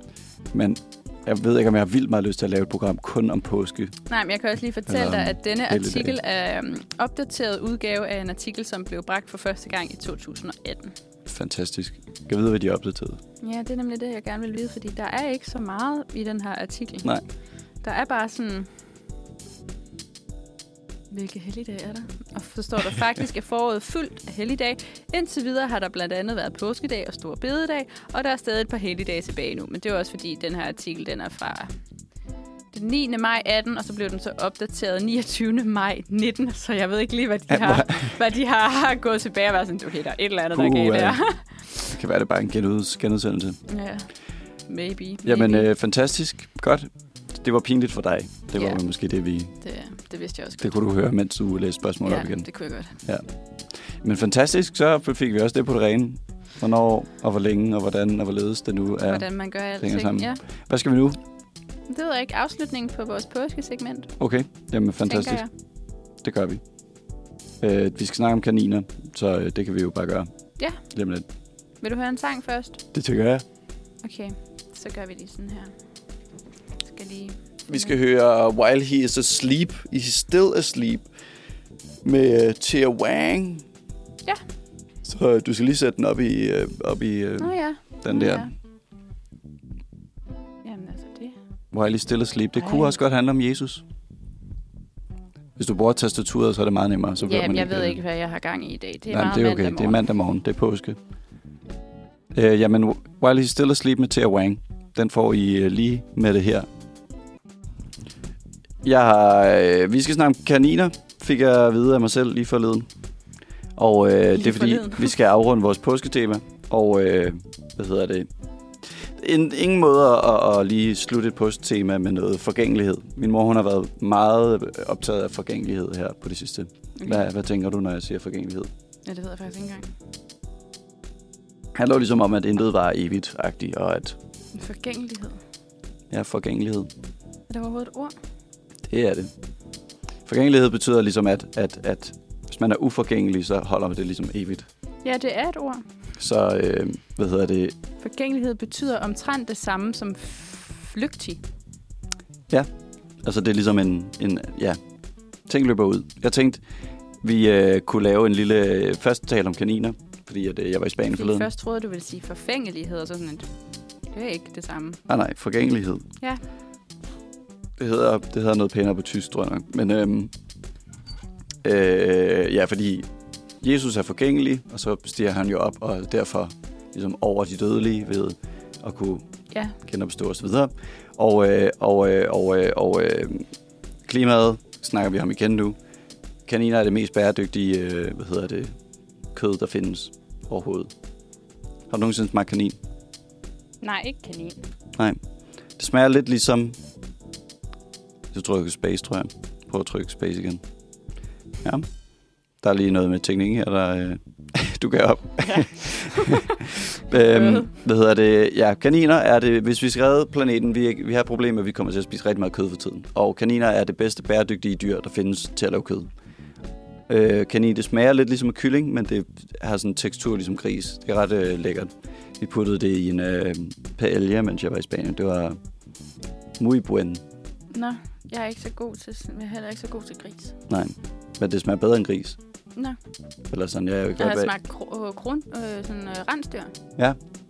Men jeg ved ikke, om jeg har vildt meget lyst til at lave et program kun om påske. Nej, men jeg kan også lige fortælle Eller, dig, at denne helligdag. artikel er um, opdateret udgave af en artikel, som blev bragt for første gang i 2018. Fantastisk. Jeg ved, hvad de er opdateret. Ja, det er nemlig det, jeg gerne vil vide, fordi der er ikke så meget i den her artikel. Nej. Der er bare sådan... Hvilke helligdage er der? Og så står der faktisk, at foråret er fyldt af helligdage. Indtil videre har der blandt andet været påskedag og stor bededag, og der er stadig et par helligdage tilbage nu. Men det er også fordi, den her artikel den er fra den 9. maj 18, og så blev den så opdateret 29. maj 19, så jeg ved ikke lige, hvad de Ja, har, hvad de har gået tilbage og været sådan, okay, der er et eller andet, der er galt Puha. der. Det kan være, det er bare en genuds- genudsendelse. Ja, maybe. maybe. Jamen, øh, fantastisk. Godt. Det var pinligt for dig. Det var Ja. yeah. måske det, vi... det, det vidste jeg også godt. Det kunne du høre, mens du læste spørgsmålet op ja, igen. det kunne jeg godt. Men fantastisk, så fik vi også det på det rene. Hvornår, og hvor længe, og hvordan, og hvorledes det nu er. Ja. Hvordan man gør hænger alting. sammen. Ja. Hvad skal vi nu? Det ved jeg ikke. Afslutningen på vores påskesegment, Okay, jamen Fantastisk. fantastisk. tænker jeg. Det gør vi. Øh, vi skal snakke om kaniner, så øh, det kan vi jo bare gøre. Ja. Lige om lidt. Vil du høre en sang først? Det tænker jeg. Okay, så gør vi lige sådan her. Skal lige... Vi skal høre While He Is Asleep, He's Still Asleep med Tia øh, Wang. Ja. Så øh, du skal lige sætte den op i, øh, op i øh, Nå ja. den Nå der. Ja. Jamen altså det. While you still asleep. Det kunne Ej. også godt handle om Jesus. Hvis du bruger tastaturet, så er det meget nemmere. Så behøver Jamen, man jeg ved øh, ikke, hvad jeg har gang i i dag. Det er Jamen, meget det er mandag okay. Det er morgen. mandag morgen. Det er påske. Øh, jamen, While He's Still Asleep med Thea Wang. Den får I øh, lige med det her. Jeg har, øh, vi skal snakke om kaniner, fik jeg at vide af mig selv lige forleden. Og øh, det er fordi, forleden. vi skal afrunde vores påsketema. Og øh, hvad hedder det? En, ingen måde at, at lige slutte et posttema med noget forgængelighed. Min mor hun har været meget optaget af forgængelighed her på det sidste. Mm. Hvad, hvad tænker du, når jeg siger forgængelighed? Ja, det ved jeg faktisk ikke engang. handler jo ligesom om, at intet var evigt og at En Forgængelighed. ja, forgængelighed, Er det overhovedet et ord? det er det. Forgængelighed betyder ligesom, at, at, at hvis man er uforgængelig, så holder man det ligesom evigt. Ja, det er et ord. Så, øh, hvad hedder det? Forgængelighed betyder omtrent det samme som flygtig. Altså, det er ligesom en, en ja, ting løber ud. Jeg tænkte, vi øh, kunne lave en lille øh, første tale om kaniner, fordi at, øh, jeg var i Spanien Fordi forleden. først troede jeg, du ville sige forfængelighed, og så sådan et... Det er ikke det samme. Nej, nej, forgængelighed. Ja. Det hedder, det hedder noget pænere på tysk, tror jeg nok. Men øhm, øh, ja, fordi Jesus er forgængelig, og så stiger han jo op, og er derfor ligesom over de dødelige ved at kunne Ja, genopstå osv. Og, øh, og, øh, og, øh, og øh, klimaet snakker vi om igen nu. Kaniner er det mest bæredygtige, øh, hvad hedder det, kød, der findes overhovedet. Har du nogensinde smagt kanin? nej, ikke kanin. Nej. Det smager lidt ligesom... Jeg trykker space, tror jeg. Prøv at trykke space igen. Ja. Der er lige noget med teknik her, der... Øh, du gav op. Ja. øhm, hvad hedder det? Ja, kaniner er det... Hvis vi skal redde planeten, vi, vi har et problem med, at vi kommer til at spise rigtig meget kød for tiden. Og kaniner er det bedste bæredygtige dyr, der findes til at lave kød. Øh, kanin, det smager lidt ligesom af kylling, men det har sådan en tekstur ligesom gris. Det er ret øh, lækkert. Vi puttede det i en øh, paella, mens jeg var i Spanien. Det var muy buen. Nå, jeg er ikke så god til, jeg er heller ikke så god til gris. Nej, men det smager bedre end gris. Nå, Eller sådan, jeg er jo ikke jeg har godt bag- smagt kro- øh, grund, øh, sådan øh, rensdyr. Ja,